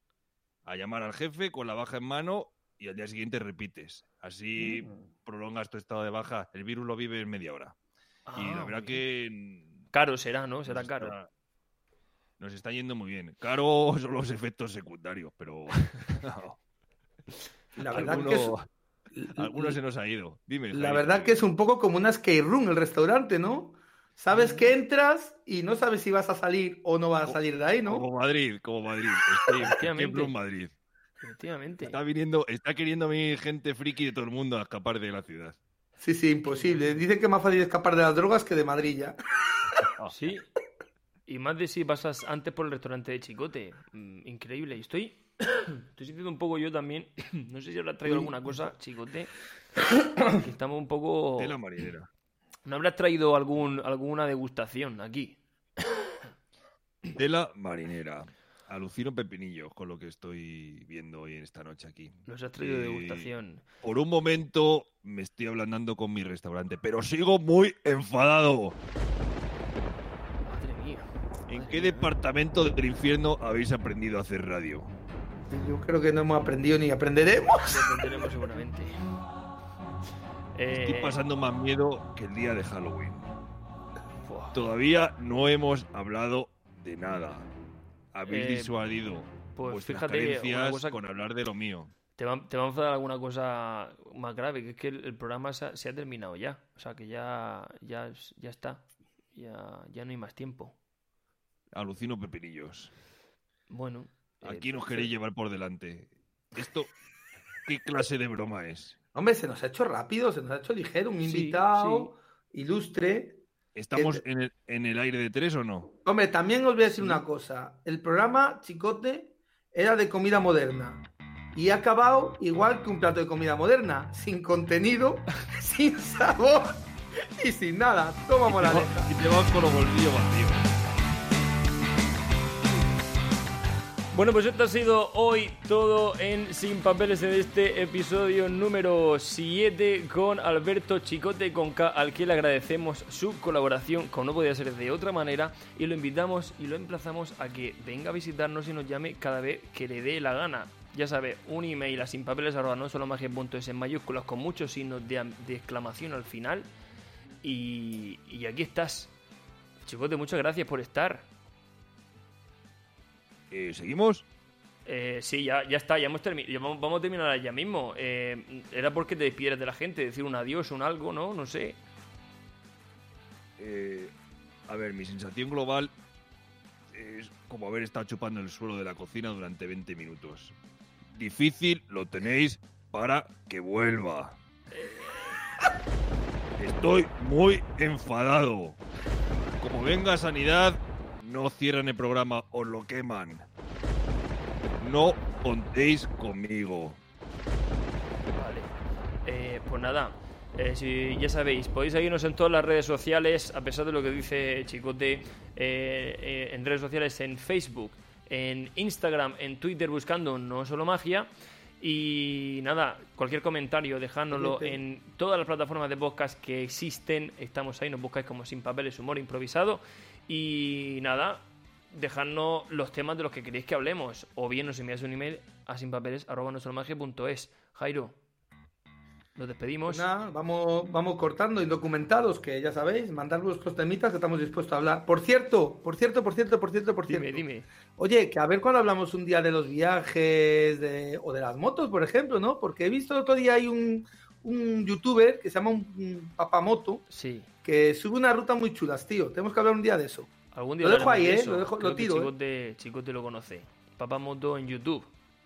a llamar al jefe con la baja en mano y al día siguiente repites. Así prolongas tu estado de baja. El virus lo vive en media hora. y Ah, la verdad muy bien. que mm, Caro será, ¿no? Será nos caro. está- nos está yendo muy bien. Caro son los efectos secundarios, pero La verdad que es, alguno, alguno se nos ha ido. Dime. la verdad que es un poco como una skate room el restaurante, ¿no? Sabes que entras y no sabes si vas a salir o no vas a salir de ahí, ¿no? Como Madrid, como Madrid. Estoy, ejemplo en Madrid. Efectivamente. Está viniendo, está queriendo venir gente friki de todo el mundo a escapar de la ciudad. Sí, sí, imposible. Dicen que es más fácil escapar de las drogas que de Madrid ya. Sí. Y más de si pasas antes por el restaurante de Chicote. Mm, increíble. Y estoy, estoy sintiendo un poco yo también. No sé si habrás traído alguna cosa, Chicote. que estamos un poco. De la marinera. ¿No habrás traído algún, alguna degustación aquí? De la marinera. Alucino pepinillos con lo que estoy viendo hoy en esta noche aquí. Nos has traído Eh, degustación. Por un momento me estoy ablandando con mi restaurante, pero sigo muy enfadado. Madre mía. ¿En qué mía. departamento del infierno habéis aprendido a hacer radio? Yo creo que no hemos aprendido ni aprenderemos. Seguramente. Estoy Eh, pasando más miedo que el día de Halloween. Todavía no hemos hablado de nada. Habéis Eh, disuadido pues vuestras fíjate, carencias cosa- con hablar de lo mío. Te va, te va a enfadar alguna cosa más grave, que es que el, el programa se ha, se ha terminado ya. O sea, que ya, ya, ya está. Ya, ya no hay más tiempo. Alucino pepinillos. Bueno. eh, Aquí nos queréis llevar por delante. ¿Esto qué clase de broma es? Hombre, se nos ha hecho rápido, se nos ha hecho ligero. Un Sí, invitado ilustre. ¿Estamos en el, en el aire de tres o no? Hombre, también os voy a decir una cosa. El programa, Chicote, era de comida moderna. Y ha acabado igual que un plato de comida moderna. Sin contenido, sin sabor y sin nada. Toma moraleja. Y te vas con los bolsillos vacíos. Bueno, pues esto ha sido hoy todo en Sin Papeles en este episodio número 7 con Alberto Chicote con K, al que le agradecemos su colaboración, como no podía ser de otra manera, y lo invitamos y lo emplazamos a que venga a visitarnos y nos llame cada vez que le dé la gana. Ya sabe, un email a sinpapeles.es en mayúsculas con muchos signos de, de exclamación al final. Y, y aquí estás. Chicote, muchas gracias por estar. Eh, ¿Seguimos? Eh, sí, ya, ya está, ya hemos terminado. Vamos, a terminar ya mismo. Eh, era porque te despidieras de la gente, decir un adiós, un algo, ¿no? No sé. Eh, a ver, mi sensación global es como haber estado chupando el suelo de la cocina durante 20 minutos. Difícil lo tenéis para que vuelva. Estoy muy enfadado. Como venga Sanidad, no cierran el programa, os lo queman. No contéis conmigo. Vale. Eh, pues nada, eh, si ya sabéis, podéis seguirnos en todas las redes sociales, a pesar de lo que dice Chicote, eh, eh, en redes sociales, en Facebook, en Instagram, en Twitter, buscando No Solo Magia. Y nada, cualquier comentario, Felipe. en todas las plataformas de podcast que existen. Estamos ahí, nos buscáis como Sin Papeles, Humor Improvisado. Y nada, dejadnos los temas de los que queréis que hablemos. O bien nos enviáis un email a sinpapeles.es. Jairo, nos despedimos. Pues nada, vamos, vamos cortando indocumentados, que ya sabéis, mandar vuestros temitas que estamos dispuestos a hablar. Por cierto, por cierto, por cierto, por cierto, por cierto. dime, dime. Oye, que a ver cuando hablamos un día de los viajes de- o de las motos, por ejemplo, ¿no? Porque he visto el otro día hay un, un youtuber que se llama un, un Papamoto Sí. Que sube una ruta muy chulas, tío. Tenemos que hablar un día de eso. Algún día Lo dejo ahí, de ¿eh? Lo dejo- lo Creo tiro, ¿eh? Chicote, Chicote lo conoce. Papamoto en YouTube.